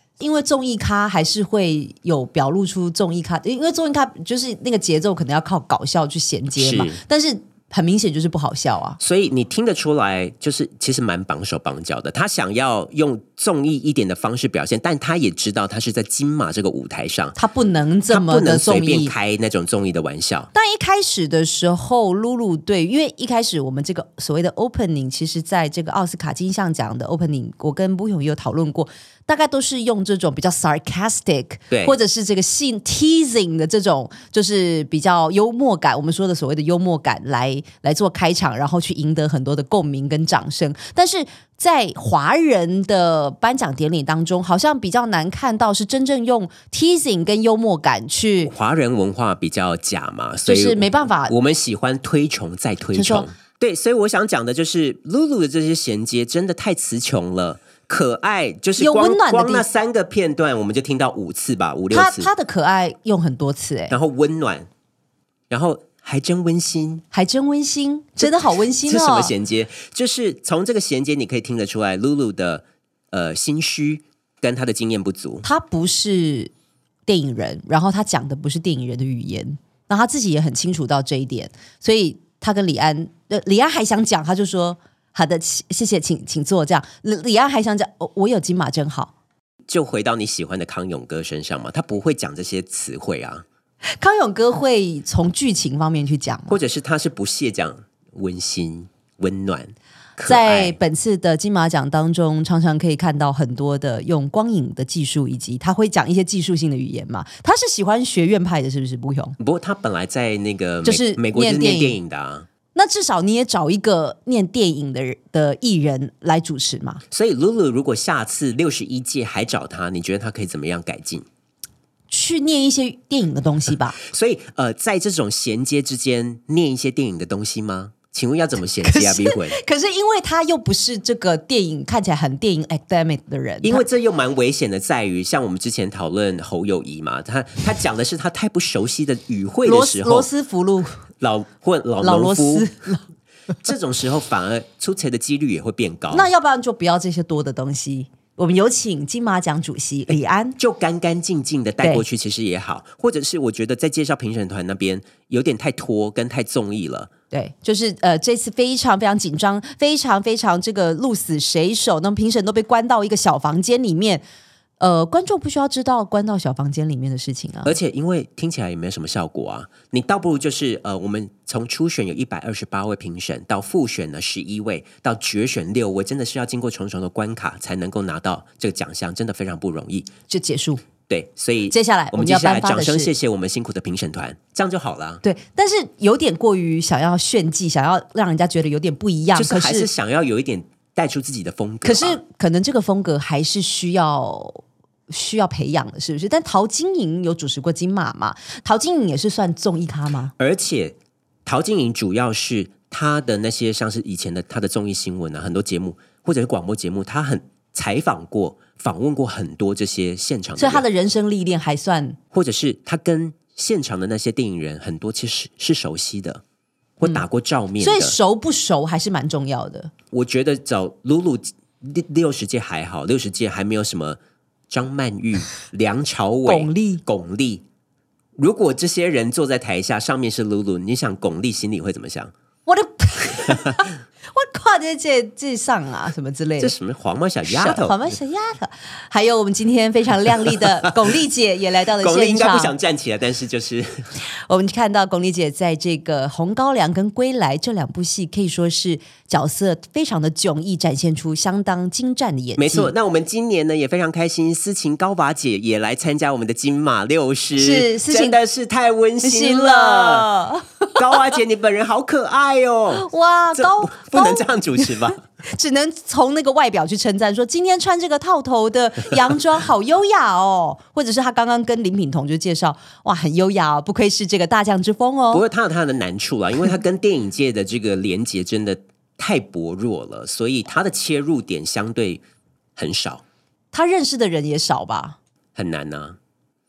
因为综艺咖还是会有表露出综艺咖，因为综艺咖就是那个节奏可能要靠搞笑去衔接嘛是，但是很明显就是不好笑啊。所以你听得出来，就是其实蛮绑手绑脚的。他想要用综艺一点的方式表现，但他也知道他是在金马这个舞台上，他不能他这不么的能综随便艺。开那种综艺的玩笑。但一开始的时候，露露对，因为一开始我们这个所谓的 opening，其实在这个奥斯卡金像奖的 opening，我跟布勇也有讨论过，大概都是用这种比较 sarcastic，对或者是这个性 teasing 的这种，就是比较幽默感，我们说的所谓的幽默感来来做开场，然后去赢得很多的共鸣跟掌声。但是在华人的颁奖典礼当中，好像比较难看到是真正用 teasing 跟幽默感去。华人文化比较假嘛，所就以是没办法我们喜欢推崇再推就说崇。对，所以我想讲的就是露露的这些衔接真的太词穷了。可爱就是有光温暖的地光那三个片段，我们就听到五次吧，五六他次。他的可爱用很多次哎、然后温暖，然后还真温馨。还真温馨，真的好温馨这什么哦！衔接？就是从这个衔接，你可以听得出来露露的呃心虚跟她的经验不足。他不是电影人，然后他讲的不是电影人的语言，那他自己也很清楚到这一点，所以他跟李安，呃，李安还想讲，他就说好的，请谢谢，请请坐这样。李李安还想讲，哦我有金马真好。就回到你喜欢的康永哥身上嘛，他不会讲这些词汇啊，康永哥会从剧情方面去讲吗？或者是他是不屑讲温馨、温暖、可在爱。本次的金马奖当中，常常可以看到很多的用光影的技术，以及他会讲一些技术性的语言嘛。他是喜欢学院派的，是不是？不用，不过他本来在那个美就是美国就是念念电影电影的啊，那至少你也找一个念电影的人的艺人来主持嘛。所以露露如果下次六十一届还找他，你觉得他可以怎么样改进？ 去念一些电影的东西吧。所以呃，在这种衔接之间念一些电影的东西吗？请问要怎么衔接啊？可是逼婚？ 可是因为他又不是这个电影看起来很电影 academic 的人，因为这又蛮危险的，在于像我们之前讨论侯友谊嘛，他他讲的是他太不熟悉的语汇罗的斯时罗候，斯福路老或老老农罗夫 斯，这种时候反而出错的几率也会变高。那要不然就不要这些多的东西。我们有请金马奖主席李安。就干干净净的带对过去，其实也好，或者是我觉得在介绍评审团那边有点太拖跟太综艺了。对，就是呃，这次非常非常紧张，非常非常这个鹿死谁手，那么评审都被关到一个小房间里面。呃，观众不需要知道关到小房间里面的事情啊。而且因为听起来也没有什么效果啊，你倒不如就是呃，我们从初选有一百二十八位评审，到复选呢十一位，到决选六位，真的是要经过重重的关卡才能够拿到这个奖项，真的非常不容易。就结束。对，所以接下来我我们们接要下来颁发掌的声是谢谢我们辛苦的评审团，这样就好了。对，但是有点过于想要炫技，想要让人家觉得有点不一样。就是啊可还是想要有一点带出自己的风格啊、可是可能这个风格还是需要需要培养的，是不是？但陶晶莹有主持过金马嘛？陶晶莹也是算综艺咖吗？而且陶晶莹主要是她的那些像是以前的她的综艺新闻啊，很多节目或者是广播节目，她很采访过、访问过很多这些现场的人，所以她的人生历练还算或者是她跟现场的那些电影人很多其实是熟悉的。或打过照面的，所以熟不熟还是蛮重要的。我觉得找露露六六十届还好，六十届还没有什么张曼玉、梁朝伟、巩俐巩俐。如果这些人坐在台下，上面是露露，你想巩俐心里会怎么想？我 的，我靠，这这这上啊，什么之类这的。什么黄毛小丫头？好吗？小丫头，还有我们今天非常靓 丽的巩俐姐也来到了巩俐现应该场不。想站起来，但是就是我们看到巩俐姐在这个《红高粱》跟《归来》这两部戏，可以说是角色非常的迥异，展现出相当精湛的演技。没错。，那我们今年呢也非常开心，思琴高娃姐也来参加我们的金马六十，是思真琴的是太温馨 了。，高娃姐，你本人好可爱哦。哇，这高不能高这样主持吧？只能从那个外表去称赞，说今天穿这个套头的洋装好优雅哦，或者是他刚刚跟林品彤就介绍，哇，很优雅哦，不愧是这个大将之风不哦。过他有他的难处啦，因为他跟电影界的这个连接真的太薄弱了，所以他的切入点相对很少，他认识的人也少吧？很难呐、